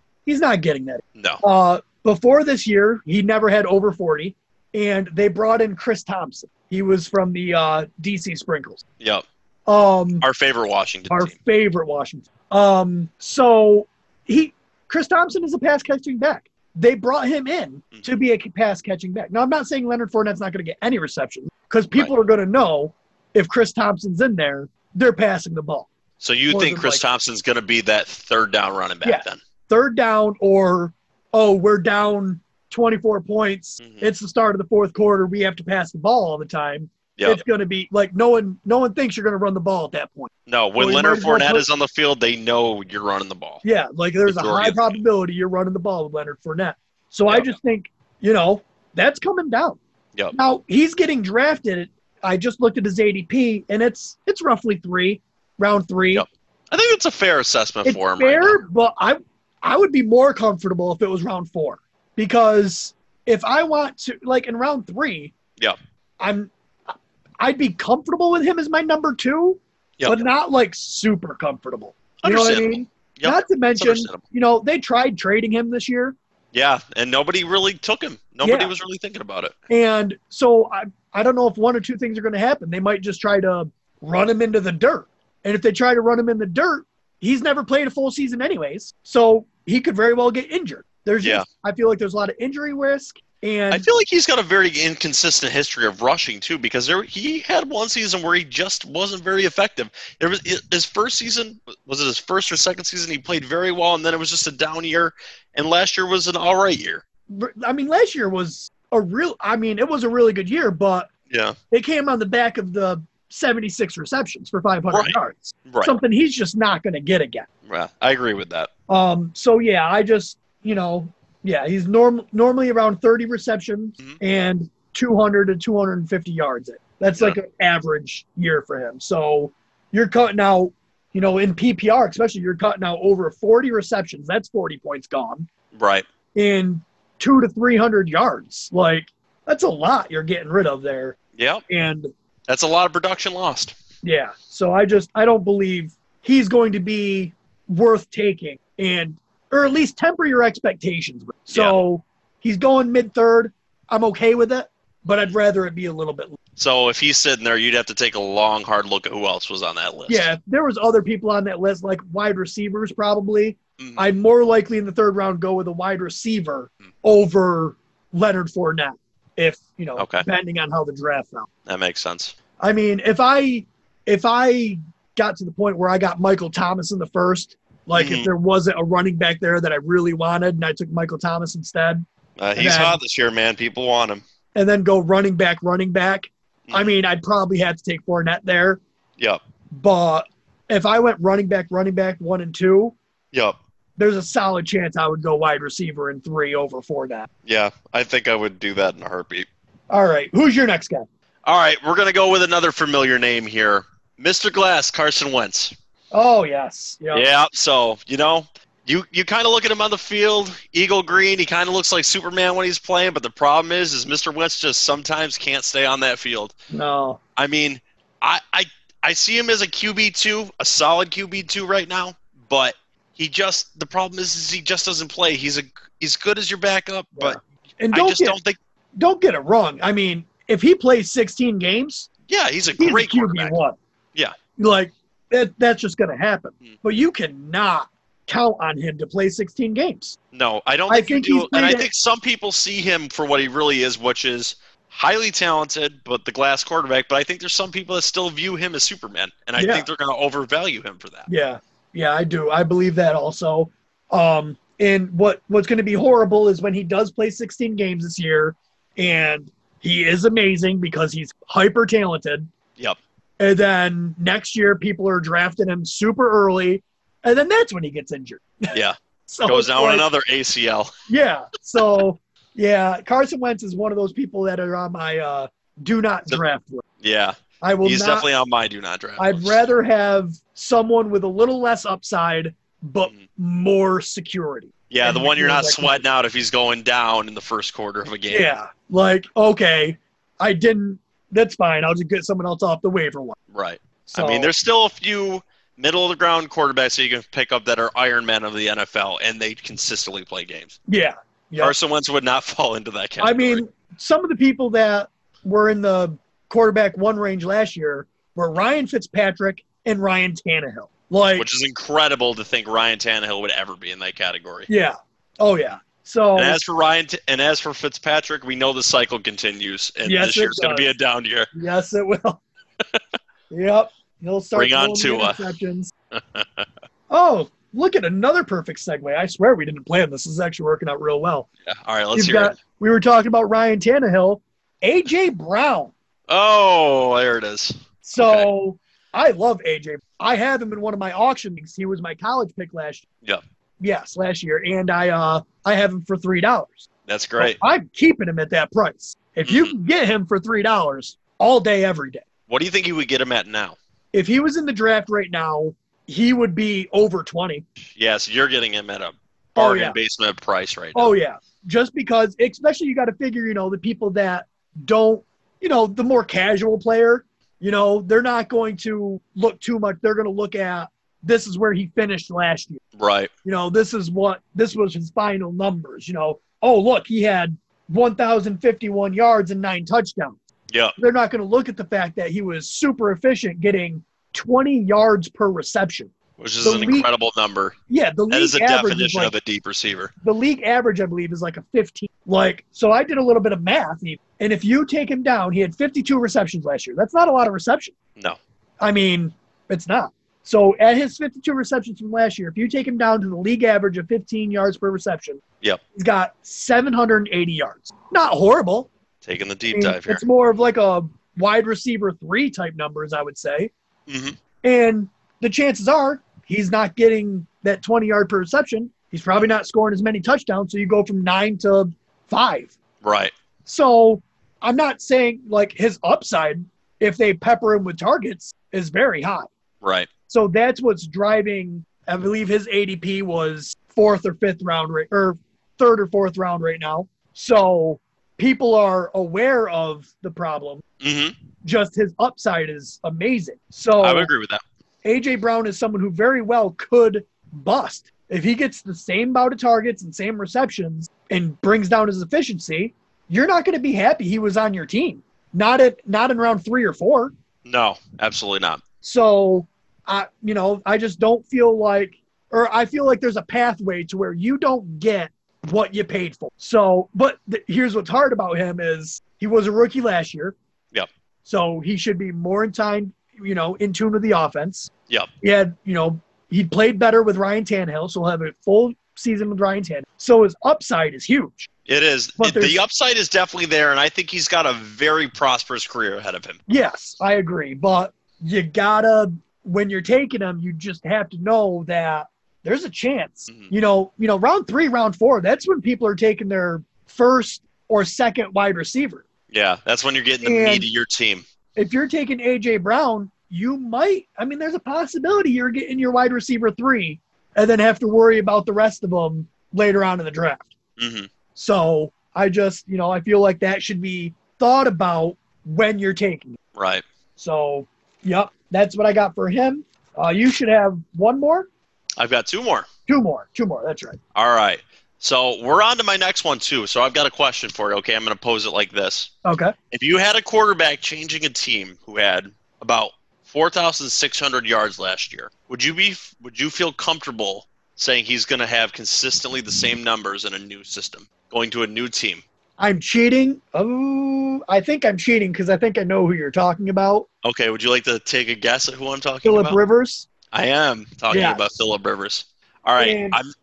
He's not getting that. No. Uh, before this year, he never had over 40. And they brought in Chris Thompson. He was from the uh, DC Sprinkles. Yep. Um, Our favorite Washington our team. favorite Washington. Um, so he Chris Thompson is a pass catching back. They brought him in Mhm. to be a pass catching back. Now I'm not saying Leonard Fournette's not going to get any reception because people are going to know if Chris Thompson's in there, they're passing the ball. So you more think than Chris likely. Thompson's going to be that third down running back Yeah. then? Third down or oh we're down 24 points. Mhm. It's the start of the fourth quarter. We have to pass the ball all the time. Yep. It's going to be like no one no one thinks you're going to run the ball at that point. No, when Well, he Leonard might as well Fournette put- is on the field, they know you're running the ball. Yeah, like there's a Majority high of the game. probability you're running the ball with Leonard Fournette. So I Yep. just think, you know, that's coming down. Yep. Now he's getting drafted. I just looked at his ADP, and it's it's roughly three, round three. Yep, I think it's a fair assessment It's for him. fair, Right now. but I I would be more comfortable if it was round four because if I want to like in round three, Yep. I'm I'd be comfortable with him as my number two, Yep. but not like super comfortable. You know what I Understandable. mean? Yep. Not to It's mention, understandable. you know, they tried trading him this year, Yeah, and nobody really took him. Nobody Yeah. was really thinking about it. and so I I don't know if one or two things are going to happen. They might just try to run him into the dirt, and if they try to run him in the dirt, he's never played a full season anyways, so he could very well get injured. There's Yeah. just, I feel like there's a lot of injury risk, and I feel like he's got a very inconsistent history of rushing too, because there he had one season where he just wasn't very effective. There was his first season was it his first or second season? He played very well, and then it was just a down year. And last year was an all right year. I mean last year was a real I mean it was a really good year, but Yeah, they came on the back of the 76 receptions for 500 Right. yards, right. something he's just not going to get again. Yeah, I agree with that. Um, so yeah, I just you know, yeah, he's norm normally around 30 receptions Mhm. and 200 to 250 yards. It that's Yeah. like an average year for him. So you're cutting out, you know, in PPR especially, you're cutting out over 40 receptions. That's 40 points gone Right. in two to 300 yards. Like that's a lot you're getting rid of there. Yeah, And that's a lot of production lost. yeah. So I just I don't believe he's going to be worth taking and or at least temper your expectations. So he's going mid third. I'm okay with it. but I'd rather it be a little bit. So if he's sitting there, you'd have to take a long, hard look at who else was on that list. Yeah, if there was other people on that list, like wide receivers, probably. Mhm. I'm more likely in the third round go with a wide receiver over Leonard Fournette, if you know, Okay. depending on how the draft fell. That makes sense. I mean, if I if I got to the point where I got Michael Thomas in the first, like Mhm. if there wasn't a running back there that I really wanted, and I took Michael Thomas instead, Uh, And he's then- hot this year, man. People want him. and then go running back, running back. I Mhm. mean, I'd probably have to take Fournette there, Yep. but if I went running back, running back one and two, Yep. there's a solid chance I would go wide receiver in three over Fournette. Yeah. I think I would do that in a heartbeat. All right, who's your next guy? All right. We're going to go with another familiar name here Mr. Glass, Carson Wentz. Oh yes, yeah. Yeah. So, you know, you, you kind of look at him on the field, Eagle Green. He kind of looks like Superman when he's playing, but the problem is, is Mr. Wentz just sometimes can't stay on that field. No, I mean, I I, I see him as a QB two, a solid QB two right now, but he just the problem is, is he just doesn't play. He's a he's good as your backup, but and I don't just get don't think. don't get it wrong. I mean, if he plays 16 games, Yeah, he's a he's great a QB quarterback. one. Yeah. like that. That's just going to happen. Mm. But you cannot count on him to play 16 games. No, I don't I think, you think do. he's And I made it- think some people see him for what he really is, which is highly talented, but the glass quarterback. But I think there's some people that still view him as Superman, and I Yeah. think they're going to overvalue him for that. Yeah, yeah, I do. I believe that also. Um, and what what's going to be horrible is when he does play 16 games this year, and he is amazing because he's hyper talented. Yep. And then next year, people are drafting him super early, and then that's when he gets injured. Yeah. so Goes it's down like- another ACL. Yeah. So yeah, Carson Wentz is one of those people that are on my uh, do not The- draft list. Yeah, I will he's not. definitely on my do not draft. I'd list. rather have someone with a little less upside but Mhm. more security. Yeah, And the we one you're feel not like- sweating out if he's going down in the first quarter of a game. Yeah. Like okay, I didn't. That's fine. I'll just get someone else off the waiver one. Right. So I mean, there's still a few middle of the ground quarterbacks that you can pick up that are Iron Men of the NFL and they consistently play games. yeah. Yeah. Carson Wentz would not fall into that I category. mean, some of the people that were in the quarterback one range last year were Ryan Fitzpatrick and Ryan Tannehill. Like which is incredible to think Ryan Tannehill would ever be in that category. Yeah. Oh yeah. So And as for Ryan T- and as for Fitzpatrick, we know the cycle continues, and Yes, this it year's going to be a does. down year. yes, it will. yep. He'll start. Bring on throwing Tua. interceptions. oh, look at another perfect segue. I swear we didn't plan this. This is actually working out real well. Yeah. All right, let's You've hear got- it. We were talking about Ryan Tannehill, AJ Brown. Oh, there it is. So I love AJ. I have him in one of my auctions. He was my college pick last. Yeah. Yes, last year, and I uh I have him for three dollars. That's great. I'm keeping him at that price. If you Mhm. can get him for three dollars all day, every day. What do you think he would get him at now? if he was in the draft right now, he would be over 20. Yes, you're getting him at a Oh, bargain yeah. basement price right now. Oh, yeah. Just because, especially you got to figure, you know, the people that don't, you know, the more casual player, you know, they're not going to look too much. They're going to look at this is where he finished last year. Right. You know, this is what, this was his final numbers. You know, oh, look, he had 1,051 yards and nine touchdowns. Yeah. They're not going to look at the fact that he was super efficient getting 20 yards per reception. Which is The an week- incredible number. Yeah, the That league is a average is definition like, of a deep receiver. the league average, I believe, is like a 15. Like, so I did a little bit of math, even. and if you take him down, he had 52 receptions last year. That's not a lot of receptions. No. I mean, it's not. So at his 52 receptions from last year, if you take him down to the league average of 15 yards per reception, Yep. he's got 780 yards. Not horrible. Taking the I deep mean, dive here. It's more of like a wide receiver three type numbers, I would say. hmm And the chances are he's not getting that 20 yard per reception. He's probably not scoring as many touchdowns. So you go from nine to five. Right. So I'm not saying like his upside, if they pepper him with targets, is very high. Right. So that's what's driving. I believe his ADP was fourth or fifth round, right, or third or fourth round right now. So people are aware of the problem. hmm Just his upside is amazing. So I would agree with that. AJ Brown is someone who very well could bust. If he gets the same bout of targets and same receptions and brings down his efficiency, you're not going to be happy he was on your team. Not at not in round three or four. No, absolutely not. So, I you know I just don't feel like, or I feel like there's a pathway to where you don't get what you paid for. So, but th- here's what's hard about him is he was a rookie last year. Yep. So he should be more in time, you know, in tune with the offense. Yep. He had, you know, he played better with Ryan Tannehill, so he'll have a full season with Ryan Tannehill. So his upside is huge. It is. But It- there's- the upside is definitely there, and I think he's got a very prosperous career ahead of him. Yes, I agree. But you gotta when you're taking them, you just have to know that there's a chance. Mhm. You know, you know, round three, round four, that's when people are taking their first or second wide receiver. Yeah, that's when you're getting the And- meat of your team. If you're taking AJ Brown, you might I mean there's a possibility you're getting your wide receiver three and then have to worry about the rest of them later on in the draft. hmm So I just, you know, I feel like that should be thought about when you're taking it. Right. So, yep, that's what I got for him. Uh, you should have one more, I've got two more. two more, two more. That's right. All right. So we're on to my next one too. So I've got a question for you. Okay, I'm going to pose it like this: Okay. If you had a quarterback changing a team who had about 4,600 yards last year, would you be? Would you feel comfortable saying he's going to have consistently the same numbers in a new system, going to a new team? I'm cheating. Oh, I think I'm cheating because I think I know who you're talking about. Okay. Would you like to take a guess at who I'm talking Philip about? Rivers. I am talking Yes. about Philip Rivers. All right. And- I'm,